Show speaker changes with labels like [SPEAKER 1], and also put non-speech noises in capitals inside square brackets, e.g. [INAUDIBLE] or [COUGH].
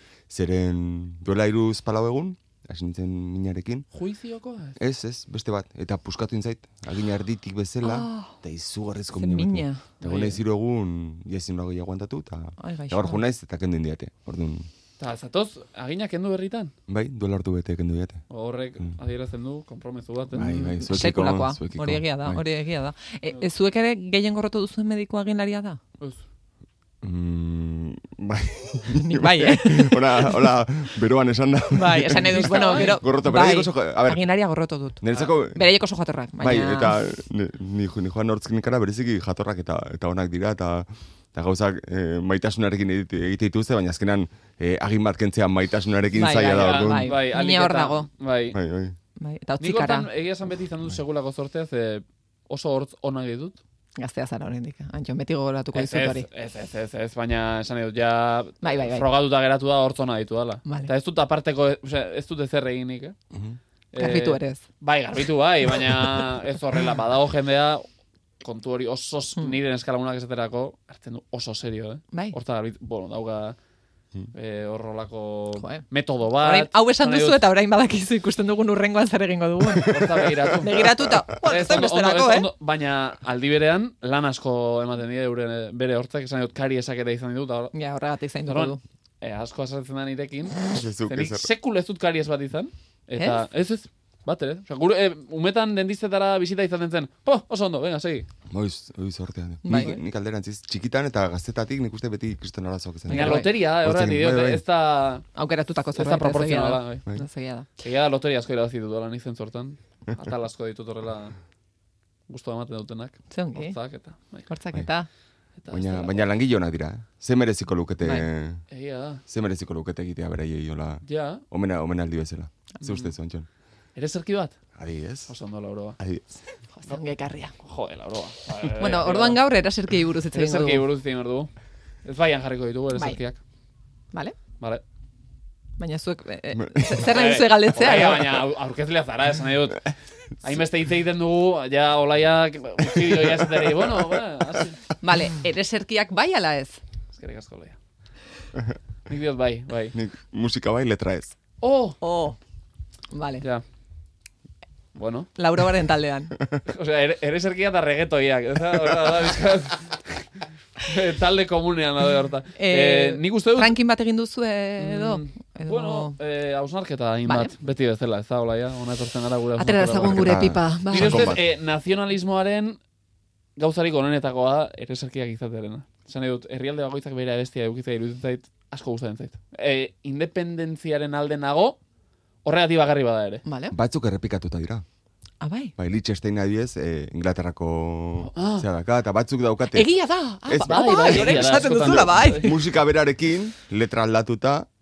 [SPEAKER 1] Zeren duela iruz palau egun, hasi nintzen minarekin.
[SPEAKER 2] juizioko? eh.
[SPEAKER 1] Ez, ez, beste bat. Eta puskatu intzait, agin erditik bezala,
[SPEAKER 3] Ah.
[SPEAKER 1] eta izugarrizko
[SPEAKER 3] Ze
[SPEAKER 1] mina. bete.
[SPEAKER 3] mina.
[SPEAKER 1] Eta egon naiz hiru egun, jazin nago aguantatu, eta
[SPEAKER 3] Ai, gaixo.
[SPEAKER 1] eta gaur jo naiz eta kendu indiate. Orduan,
[SPEAKER 2] Eta zatoz, aginak kendu berritan?
[SPEAKER 1] bai, duela hartu bete kendu diate.
[SPEAKER 2] Horrek adierazten du, kompromezu bat. eh?
[SPEAKER 1] Mm. Bai, bai, zuekiko,
[SPEAKER 3] Sekulakoa,
[SPEAKER 1] zuekiko,
[SPEAKER 3] Mm, hori egia da,
[SPEAKER 1] bai.
[SPEAKER 3] hori egia da. E, e, zuek ere gehien gorrotu duzuen medikoa aginlaria
[SPEAKER 1] [LAUGHS]
[SPEAKER 3] da?
[SPEAKER 2] Ez.
[SPEAKER 1] Mm, bai.
[SPEAKER 3] [LAUGHS] Nik bai, eh?
[SPEAKER 1] [LAUGHS] Hola, hola, beroan esan da.
[SPEAKER 3] Bai, esan nahi dut, bueno, gero...
[SPEAKER 1] Gorroto,
[SPEAKER 3] bai,
[SPEAKER 1] beraiek oso jo- a ber.
[SPEAKER 3] Aginlaria gorroto dut.
[SPEAKER 1] Niretzako,
[SPEAKER 3] Beraiek oso jatorrak, baina...
[SPEAKER 1] bai, eta ni, ni, ni joan hortzkinikara bereziki jatorrak eta eta onak dira, eta, eta gauzak eh, maitasunarekin egite- egite dituzte, baina azkenan eh, agin bat kentzea maitasunarekin
[SPEAKER 3] Bai,
[SPEAKER 1] zaila
[SPEAKER 3] bai,
[SPEAKER 1] da,
[SPEAKER 3] bai,
[SPEAKER 1] orduan.
[SPEAKER 3] bai. Mina
[SPEAKER 2] alik
[SPEAKER 3] hor
[SPEAKER 2] eta-
[SPEAKER 3] dago.
[SPEAKER 2] Bai.
[SPEAKER 1] Bai, bai.
[SPEAKER 3] Bai, eta
[SPEAKER 2] Nik
[SPEAKER 3] otzikara,
[SPEAKER 2] hortan, egia esan beti izan dut segulako zortea, ze oso hortz ona ditut.
[SPEAKER 3] gaztea zara horrendik. Antxon, beti gogoratuko
[SPEAKER 2] Ez,
[SPEAKER 3] dizut hori.
[SPEAKER 2] ez, ez, ez, ez, ez, baina esan dut, ja
[SPEAKER 3] Bai, bai, bai.
[SPEAKER 2] frogatuta geratu da hortz ona ditu dala.
[SPEAKER 3] Vale.
[SPEAKER 2] Eta ez dut aparteko, osea, ez dut ezer eginik, eh?
[SPEAKER 3] Mhm.
[SPEAKER 2] Eh,
[SPEAKER 3] Garbitu ere ez.
[SPEAKER 2] Bai, garbitu bai, baina ez horrela, badago jendea, kontu hori oso, niren eskalagunak esaterako, hartzen du oso serio, eh?
[SPEAKER 3] Hmm. Bai.
[SPEAKER 2] Horta garbit, bueno, dauka
[SPEAKER 3] Hmm.
[SPEAKER 2] eh, horrolako
[SPEAKER 3] Jo, eh.
[SPEAKER 2] metodo bat.
[SPEAKER 3] Orain, hau esan
[SPEAKER 2] nahi
[SPEAKER 3] duzu
[SPEAKER 2] dut,
[SPEAKER 3] eta orain badakizu ikusten dugun urrengoan zer egingo
[SPEAKER 2] [LAUGHS]
[SPEAKER 3] dugun.
[SPEAKER 2] horta begiratu.
[SPEAKER 3] [LAUGHS] Begiratu eta, bueno,
[SPEAKER 2] Ez,
[SPEAKER 3] ez da
[SPEAKER 2] ondo, ondo,
[SPEAKER 3] besterako,
[SPEAKER 2] ez,
[SPEAKER 3] eh?
[SPEAKER 2] ondo, baina aldi berean lan asko ematen dira euren eh, bere hortzak esan dut kari esaketa izan ditut eta
[SPEAKER 3] Ja, horregatik zainduko
[SPEAKER 2] Orduan,
[SPEAKER 3] du.
[SPEAKER 1] Bai.
[SPEAKER 2] eh, asko asaltzen da
[SPEAKER 1] [LAUGHS]
[SPEAKER 2] nirekin.
[SPEAKER 1] Ez zuk,
[SPEAKER 2] Zenik
[SPEAKER 1] ezer.
[SPEAKER 2] sekul ez dut kari ez bat izan. Eta ez ez, bat ere. Osea, gure eh, umetan dendistetara bisita izaten zen. Po, oso ondo, venga, segi.
[SPEAKER 1] Oiz, oiz hortean.
[SPEAKER 3] Bai.
[SPEAKER 1] Nik, nik alderantziz, txikitan eta gaztetatik nik uste beti kriston arazoak izan.
[SPEAKER 2] Baina
[SPEAKER 3] bai.
[SPEAKER 2] loteria, eh,
[SPEAKER 1] Hortzen,
[SPEAKER 2] horregatik diot,
[SPEAKER 1] bai, bai.
[SPEAKER 2] ez da...
[SPEAKER 3] Aukeratutako
[SPEAKER 2] Ez da
[SPEAKER 3] zerbait, ez egia da.
[SPEAKER 2] proportzionala,
[SPEAKER 1] bai.
[SPEAKER 3] Ez egia da.
[SPEAKER 2] Egia da loteria asko irabazi dut, ala nik zortan. Atal asko ditut horrela gustu ematen dutenak.
[SPEAKER 3] Ze ongi.
[SPEAKER 2] Hortzak eta... Bai,
[SPEAKER 3] Hortzak
[SPEAKER 1] Bai.
[SPEAKER 3] eta,
[SPEAKER 2] eta ez
[SPEAKER 1] Baina,
[SPEAKER 2] da-
[SPEAKER 1] baina langile honak dira. eh? Ze mereziko lukete,
[SPEAKER 3] Bai.
[SPEAKER 2] Egia da.
[SPEAKER 1] ze mereziko lukete egitea beraiei hola.
[SPEAKER 2] Ja,
[SPEAKER 1] Omena, omenaldi bezala. Ze
[SPEAKER 2] Mm.
[SPEAKER 1] uste zu, Antxon?
[SPEAKER 2] ere zerki bat?
[SPEAKER 1] Adibidez.
[SPEAKER 2] Oso ondo, lauroa.
[SPEAKER 1] Adibidez.
[SPEAKER 3] jo, ze ongi ekarria.
[SPEAKER 2] Jode, lauroa.
[SPEAKER 3] Bueno, orduan gaur eraserkiei buruz hitz
[SPEAKER 2] Ere
[SPEAKER 3] egingo
[SPEAKER 2] zerki
[SPEAKER 3] dugu.
[SPEAKER 2] buruz egin behar dugu. Ez baian jarriko ditugu ere
[SPEAKER 3] Bai.
[SPEAKER 2] zerkiak.
[SPEAKER 3] Vale?
[SPEAKER 2] Vale.
[SPEAKER 3] Baina zuek, eh, eh,
[SPEAKER 1] Me-
[SPEAKER 3] ze- eh? zer nahi duzu galdetzea?
[SPEAKER 2] Olaia,
[SPEAKER 3] edo?
[SPEAKER 2] Baina au- aurkezlea zara, esan nahi dut. Hainbeste hitz egiten dugu, ja olaiak utzi dio ja esatera, "Eh, bueno, ba, hasi.
[SPEAKER 3] Vale, ereserkiak bai ala ez?
[SPEAKER 2] Eskerrik asko, olaia. Nik diot bai, bai.
[SPEAKER 1] Nik musika bai, letra ez.
[SPEAKER 2] Oh!
[SPEAKER 3] Oh, vale.
[SPEAKER 2] Ja. Bueno,
[SPEAKER 3] Lauro baren taldean. [LAUGHS]
[SPEAKER 2] osea, ere, ere zerkia da regetoiak. Ez da, horra da, bizkat. talde komunean daude horta.
[SPEAKER 3] Eh,
[SPEAKER 2] Eh, nik uste dut...
[SPEAKER 3] Ranking bat egin duzu edo? edo
[SPEAKER 2] Mm. Bueno, eh, hausnarketa egin
[SPEAKER 3] Vale.
[SPEAKER 2] bat, beti bezala, ez da, hola, ja, hona etortzen gara gure
[SPEAKER 3] Atera
[SPEAKER 2] hausnarketa
[SPEAKER 3] dezagun
[SPEAKER 2] bat.
[SPEAKER 3] gure
[SPEAKER 1] Eta-
[SPEAKER 3] pipa. Ba.
[SPEAKER 2] Nire
[SPEAKER 1] Sakon
[SPEAKER 2] ustez,
[SPEAKER 1] bat.
[SPEAKER 2] eh, nazionalismoaren gauzarik onenetakoa da eresarkiak izatearena. Esan nahi dut, herrialde bakoitzak bere abestia eukitzea iruditzen zait, asko gustatzen zait. Eh, independentziaren alde nago, horregatik bagarri bada ere.
[SPEAKER 3] Vale.
[SPEAKER 1] Batzuk errepikatuta dira.
[SPEAKER 3] Ah, bai.
[SPEAKER 1] Bai, Liechtenstein adiez, eh, Inglaterrako
[SPEAKER 2] Ah.
[SPEAKER 1] zea daka, eta batzuk
[SPEAKER 2] Eh.
[SPEAKER 1] daukate.
[SPEAKER 3] Egia da. Ah,
[SPEAKER 1] Ez,
[SPEAKER 3] ba-
[SPEAKER 1] bai,
[SPEAKER 3] ah,
[SPEAKER 2] bai, egia
[SPEAKER 3] orain
[SPEAKER 2] da,
[SPEAKER 3] esaten
[SPEAKER 2] askotan
[SPEAKER 3] duzula,
[SPEAKER 2] du.
[SPEAKER 3] bai.
[SPEAKER 1] Musika berarekin, letra aldatuta,